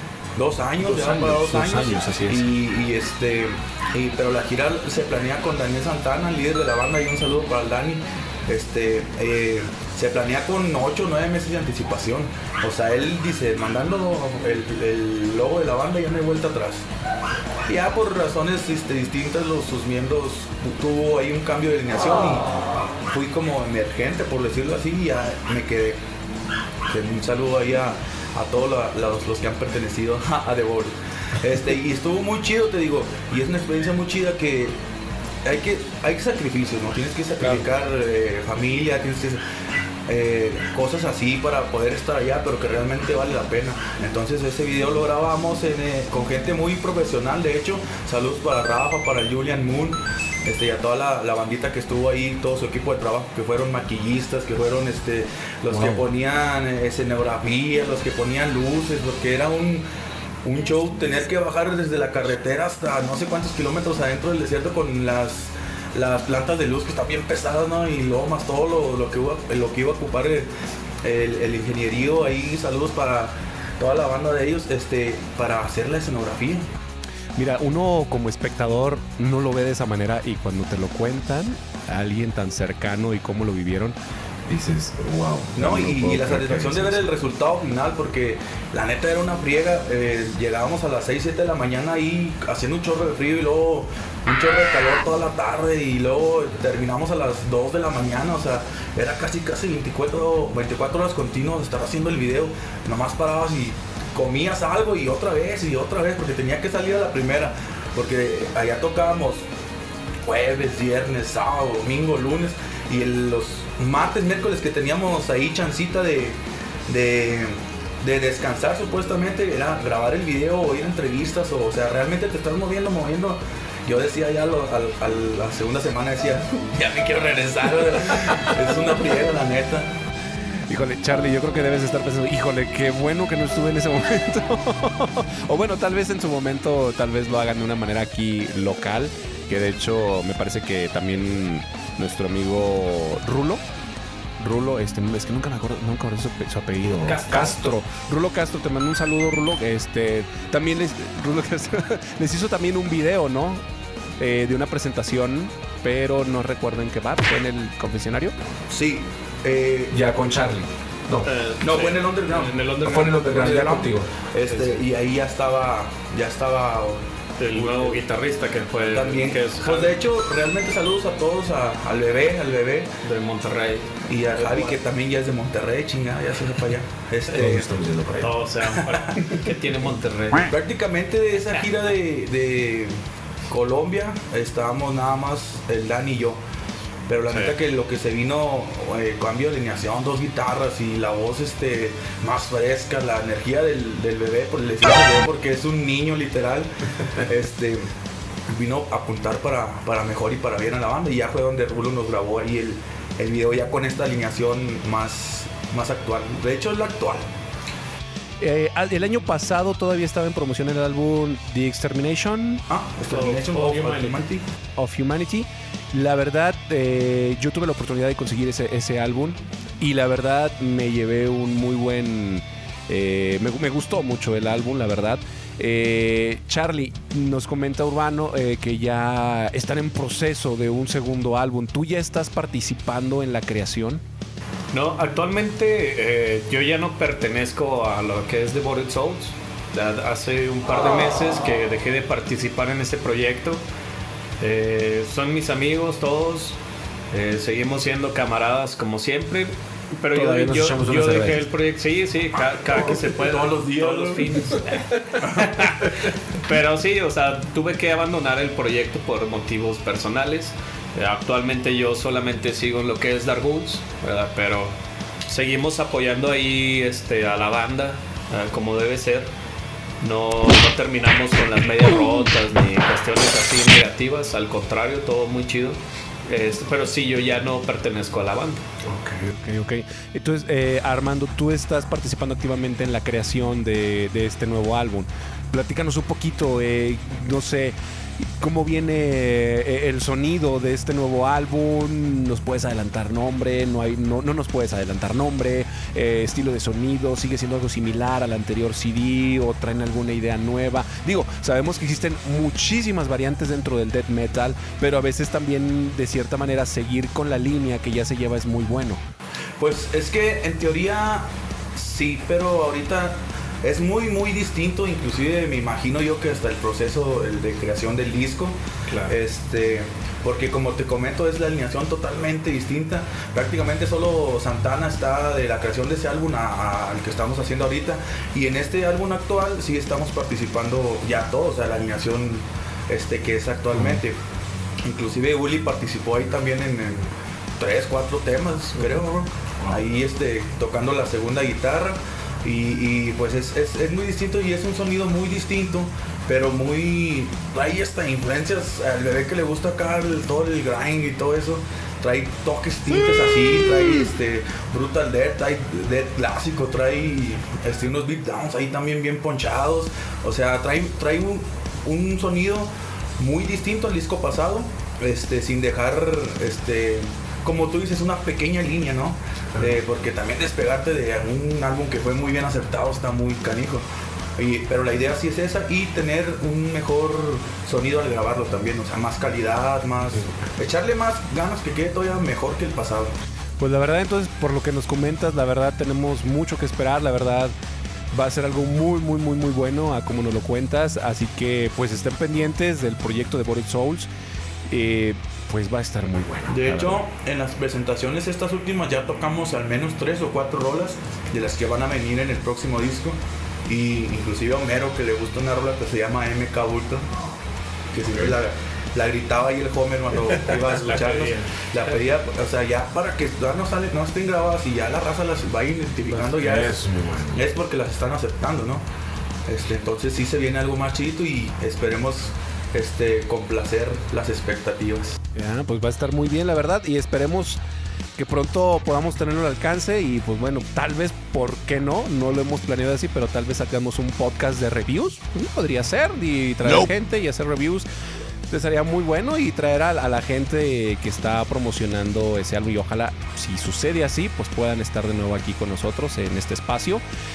dos años, Dos ya van para años, dos, dos años. años, así es. Y, y este, y- pero la gira se planea con Daniel Santana, el líder de la banda, y un saludo para el Dani. Este, eh, se planea con 8 o 9 meses de anticipación. O sea, él dice, mandando el, el logo de la banda ya no hay vuelta atrás. Ya por razones este, distintas los, sus miembros tuvo ahí un cambio de alineación y fui como emergente, por decirlo así, y ya me quedé. Que Un saludo ahí a, a todos la- los, los que han pertenecido a The Board. Este, y estuvo muy chido, te digo, y es una experiencia muy chida que hay que hay sacrificios, ¿no? Tienes que sacrificar eh, familia, tienes que eh, cosas así para poder estar allá, pero que realmente vale la pena. Entonces ese video lo grabamos en, eh, con gente muy profesional, de hecho, saludos para Rafa, para Julian Moon, este, y a toda la, la bandita que estuvo ahí, todo su equipo de trabajo, que fueron maquillistas, que fueron este, los que ponían eh, escenografía, los que ponían luces, porque era un, un show. Tener que bajar desde la carretera hasta no sé cuántos kilómetros adentro del desierto con las las plantas de luz que están bien pesadas, ¿no? Y luego más todo lo, lo que, iba, lo que iba a ocupar el, el, ingenierío ahí, saludos para toda la banda de ellos, este, para hacer la escenografía. Mira, uno como espectador no lo ve de esa manera y cuando te lo cuentan, alguien tan cercano y cómo lo vivieron, dices, wow. No, y, la satisfacción de ver el resultado final, porque la neta era una friega. Eh, llegábamos a las 6, 7 de la mañana ahí haciendo un chorro de frío y luego un chorro de calor toda la tarde y luego terminamos a las 2 de la mañana. O sea, era casi, casi 24, 24 horas continuas estar haciendo el video. Nomás parabas y comías algo y otra vez y otra vez, porque tenía que salir a la primera. Porque allá tocábamos jueves, viernes, sábado, domingo, lunes y los martes, miércoles que teníamos ahí chancita de, de, descansar supuestamente, era grabar el video o ir a entrevistas, o, sea, realmente te estás moviendo, moviendo. Yo decía ya a, la segunda semana, decía, ya me quiero regresar, es una friega la neta. Híjole, Charlie, yo creo que debes estar pensando, híjole, qué bueno que no estuve en ese momento. o bueno, tal vez en su momento, tal vez lo hagan de una manera aquí local, que de hecho me parece que también nuestro amigo Rulo. Rulo, este, es que nunca me acuerdo, nunca me acuerdo su, apellido. Castro. Rulo Castro, te mando un saludo, Rulo. Este, también les, Rulo les hizo también un video, ¿no? Eh, de una presentación, pero no recuerdo en qué bar, fue en el confesionario. Sí, eh, ya con Charlie. No, eh, no fue en el Underground. En el Underground. Fue en el Underground, ya contigo. Este, y ahí ya estaba, ya estaba el nuevo guitarrista que fue también. que es pues de hecho realmente saludos a todos al bebé al bebé. De Monterrey. Y a Javi que también ya es de Monterrey chingada ya se fue para allá. Este todos sea ¿qué tiene Monterrey prácticamente de esa gira de, de Colombia estábamos nada más el Dan y yo pero la neta que lo que se vino, eh, cambio de alineación, dos guitarras y la voz este más fresca, la energía del, bebé, por el porque es un niño literal, este vino a apuntar para, para mejor y para bien a la banda. Y ya fue donde Rulo nos grabó ahí el, el video ya con esta alineación más, más actual. De hecho es la actual. Eh, el año pasado todavía estaba en promoción el álbum The Extermination. Ah, Extermination of, Humanity. Of Humanity. La verdad, eh, yo tuve la oportunidad de conseguir ese, álbum y la verdad me llevé un muy buen... Eh, me, gustó mucho el álbum, la verdad. Charlie, nos comenta Urbano que ya están en proceso de un segundo álbum. ¿Tú ya estás participando en la creación? No, actualmente eh, yo ya no pertenezco a lo que es Devoted Souls. Hace un par de meses que dejé de participar en ese proyecto. Eh, son mis amigos todos. Eh, seguimos siendo camaradas como siempre. Pero yo, yo, dejé el proyecto. Sí, sí, cada, que se puede. Todos los días. Todos los fines. Pero sí, o sea, tuve que abandonar el proyecto por motivos personales. Eh, actualmente yo solamente sigo lo que es Dark Woods, pero seguimos apoyando ahí este, a la banda eh, como debe ser. No, terminamos con las medias rotas ni cuestiones así negativas, al contrario, todo muy chido. Este, pero sí, yo ya no pertenezco a la banda. Ok, ok, ok. Entonces, eh, Armando, tú estás participando activamente en la creación de, de este nuevo álbum. Platícanos un poquito, no sé, cómo viene eh, el sonido de este nuevo álbum. ¿Nos puedes adelantar nombre? No, hay, no, nos puedes adelantar nombre. Eh, estilo de sonido, ¿sigue siendo algo similar al anterior CD o traen alguna idea nueva? Digo, sabemos que existen muchísimas variantes dentro del death metal, pero a veces también de cierta manera seguir con la línea que ya se lleva es muy bueno. Pues es que en teoría sí, pero ahorita es muy muy distinto inclusive me imagino yo que hasta el proceso de creación del disco. Este porque como te comento es la alineación totalmente distinta. Prácticamente solo Santana está de la creación de ese álbum al que estamos haciendo ahorita. Y en este álbum actual sí estamos participando ya todos o sea la alineación este que es actualmente. Inclusive Uli participó ahí también en, tres cuatro temas creo ahí este tocando la segunda guitarra y, pues es, muy distinto y es un sonido muy distinto, pero muy. Trae hasta influencias al bebé que le gusta acá todo el grind y todo eso. Trae toques tintes así, trae este Brutal Death, trae Death clásico, trae este, unos beatdowns ahí también bien ponchados. O sea, trae, trae un, sonido muy distinto al disco pasado, este, sin dejar este como tú dices, una pequeña línea, ¿no? porque también despegarte de un álbum que fue muy bien acertado está muy canijo. pero la idea sí es esa y tener un mejor sonido al grabarlo también, o sea, más calidad, más... Echarle más ganas que quede todavía mejor que el pasado. Pues la verdad, entonces, por lo que nos comentas, la verdad tenemos mucho que esperar, la verdad va a ser algo muy, muy, muy, muy bueno a como nos lo cuentas. Así que pues estén pendientes del proyecto de Body Souls. Eh, pues va a estar muy bueno. De hecho, en las presentaciones estas últimas ya tocamos al menos tres o cuatro rolas de las que van a venir en el próximo disco. Y inclusive a Homero que le gusta una rola que se llama MK Ultra, que siempre la, la gritaba ahí el Homer cuando iba a escucharlos. La pedía, o sea, ya para que ya no sale, no estén grabadas y ya la raza las va identificando ya es, es porque las están aceptando, ¿no? Este, entonces sí se viene algo más chido y esperemos este, complacer las expectativas. Ya, pues va a estar muy bien, la verdad, y esperemos que pronto podamos tenerlo al alcance y pues bueno, tal vez, ¿por qué no? No lo hemos planeado así, pero tal vez sacamos un podcast de reviews. Podría ser, y traer gente y hacer reviews. Sería muy bueno y traer a, a, la gente que está promocionando ese álbum y ojalá, si sucede así, pues puedan estar de nuevo aquí con nosotros en este espacio.